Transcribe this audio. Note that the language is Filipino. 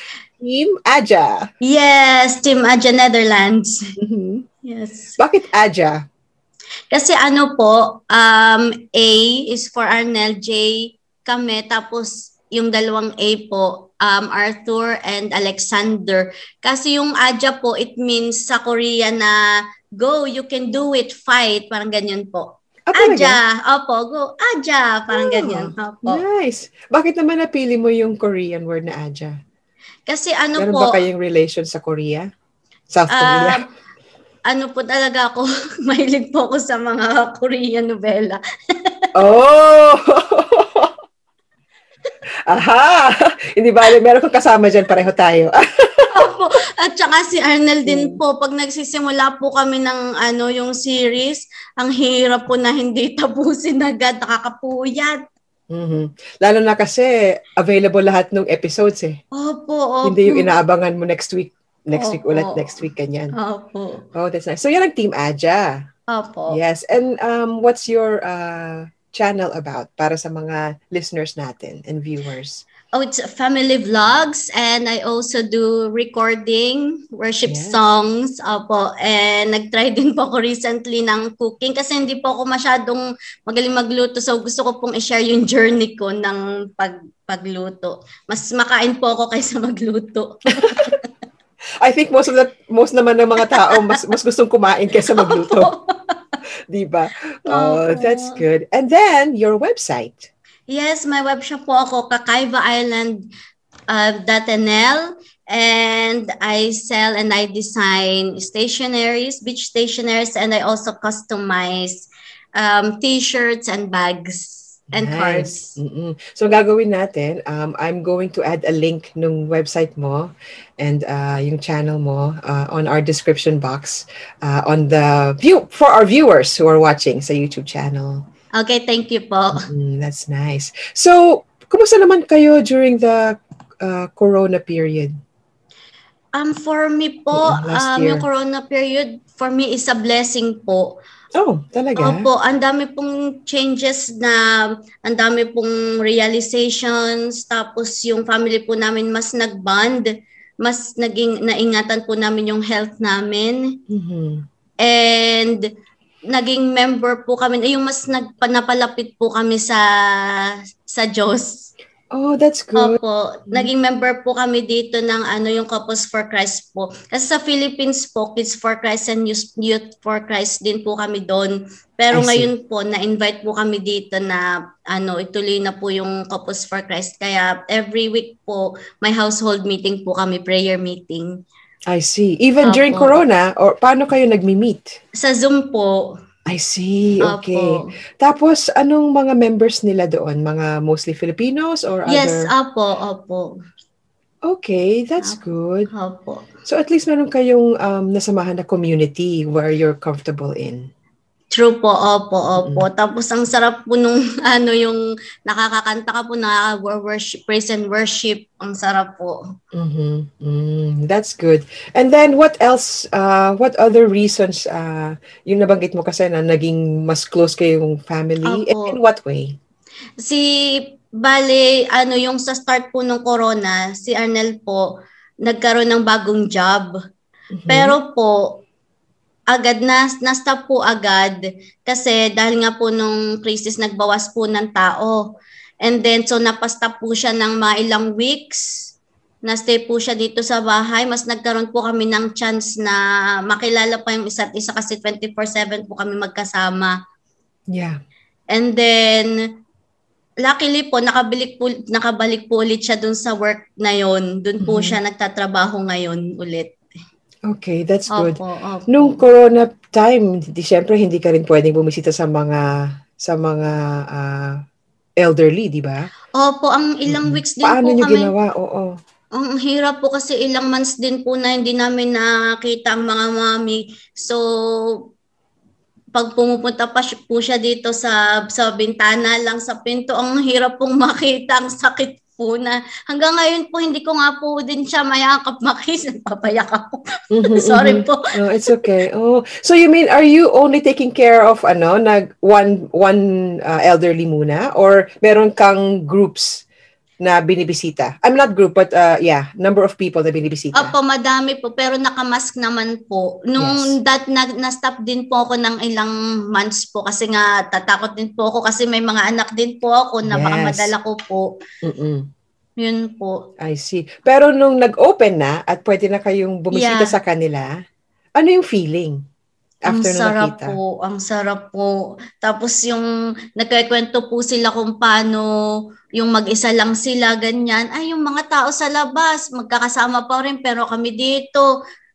Team Aja. Yes, Team Aja Netherlands. Mhm. Yes. Bakit Aja? Kasi ano po, um, A is for Arnel, J kami, tapos yung dalawang A po, um, Arthur and Alexander. Kasi yung Aja po, it means sa Korea na go, you can do it, fight, parang ganyan po. Ah? Aja, opo, go, Aja, parang Ah, ganyan. Opo. Nice. Bakit naman napili mo yung Korean word na Aja? Kasi ano Meron po, ba kayong relation sa Korea? South Korea? um, ano po talaga ako, mahilig po ako sa mga Korean novela. Oh! Aha! Hindi ba, meron kang kasama dyan, pareho tayo. Opo. At saka si Arnel din po, pag nagsisimula po kami ng ano yung series, ang hirap po na hindi tapusin agad, nakakapuyat. Mhm. Lalo na kasi available lahat ng episodes eh. Opo, opo. Hindi yung inaabangan mo next week. Next week Opo. ulit, next week, ganyan. Opo. Oh, that's nice. So yan ang Team Aja. Opo. Yes. And um, what's your uh, channel about para sa mga listeners natin and viewers? Oh, it's family vlogs and I also do recording, worship Yes. songs. Opo. And nag-try din po ako recently ng cooking kasi hindi po ako masyadong magaling magluto. So gusto ko pong i-share yung journey ko ng pag pagluto. Mas makain po ako kaysa magluto. I think most of the most naman ng mga tao mas mas gustong kumain kaysa magluto, 'di ba? Oh, Opo. that's good. And then your website. Yes, may web shop po ako, Kakaiba Island uh, .nl and I sell and I design stationaries, beach stationaries, and I also customize um, t-shirts and bags and Nice. cards. Mm-mm. So gagawin natin, um, I'm going to add a link nung website mo and uh, yung channel mo uh, on our description box uh, on the view for our viewers who are watching sa YouTube channel. Okay, thank you po. Mm, that's nice. So, kumusta naman kayo during the uh, corona period? Um, for me po, um, year. yung corona period, for me is a blessing po. Oh, talaga? Opo, ang dami pong changes na, ang dami pong realizations, tapos yung family po namin mas nag-bond, mas naging naingatan po namin yung health namin. Mhm. And naging member po kami, yung mas nagpanapalapit po kami sa sa Diyos. Oh, that's good. Opo, naging member po kami dito ng ano yung Couples for Christ po. Kasi sa Philippines po, Kids for Christ and Youth, for Christ din po kami doon. Pero ngayon po, na-invite po kami dito na ano, ituloy na po yung Couples for Christ. Kaya every week po, may household meeting po kami, prayer meeting. I see. Even during Opo. corona, or paano kayo nagmi-meet? Sa Zoom po. I see. Okay. Opo. Tapos, anong mga members nila doon? Mga mostly Filipinos or Yes, other? opo, opo. Okay, that's Opo. good. Opo. So at least meron kayong um, nasamahan na community where you're comfortable in. True po, opo, opo. Tapos ang sarap po nung ano yung nakakakanta ka po na worship, praise and worship. Ang sarap po. Mhm. Mm, that's good. And then what else? Uh, what other reasons? Uh, yung nabanggit mo kasi na naging mas close kayong family. Opo. In what way? Si Bale, ano yung sa start po ng corona, si Arnel po nagkaroon ng bagong job. Mhm. Pero po, agad na, na-stop po agad kasi dahil nga po nung crisis nagbawas po ng tao. And then, so napastop po siya ng mga ilang weeks. Na-stay po siya dito sa bahay. Mas nagkaroon po kami ng chance na makilala pa yung isa't isa kasi 24-7 po kami magkasama. Yeah. And then, luckily po, nakabalik po, nakabalik po ulit siya dun sa work na yon. Dun po Mhm. siya nagtatrabaho ngayon ulit. Okay, that's good. Opo. Nung corona time, di syempre hindi ka rin pwedeng bumisita sa mga sa mga ah, elderly, di ba? Opo, ang ilang weeks din Paano po niyo kami. ginawa? Oo. Ang hirap po kasi ilang months din po na hindi namin nakita ang mga mami. So, pag pumupunta pa po siya dito sa sa bintana lang sa pinto, ang hirap pong makita, ang sakit po na hanggang ngayon po hindi ko nga po din siya mayakap makis, papayak ako. Mhm, Sorry mhm. po. Oh, it's okay. Oh, so you mean are you only taking care of ano, nag one one uh, elderly muna or meron kang groups na binibisita? I'm not group but uh, yeah, number of people na binibisita. Opo, madami po, pero nakamask naman po. Nung that, na, na-stop din po ako ng ilang months po kasi nga tatakot din po ako kasi may mga anak din po ako na baka Yes. madala ko po. Mm-mm. Yun po. I see. Pero nung nag-open na at pwede na kayong bumisita Yeah. sa kanila, ano yung feeling after na sarap nakita? po, ang sarap po. Tapos yung nagkikwento po sila kung paano yung mag-isa lang sila, ganyan. Ay, yung mga tao sa labas, magkakasama pa rin, pero kami dito,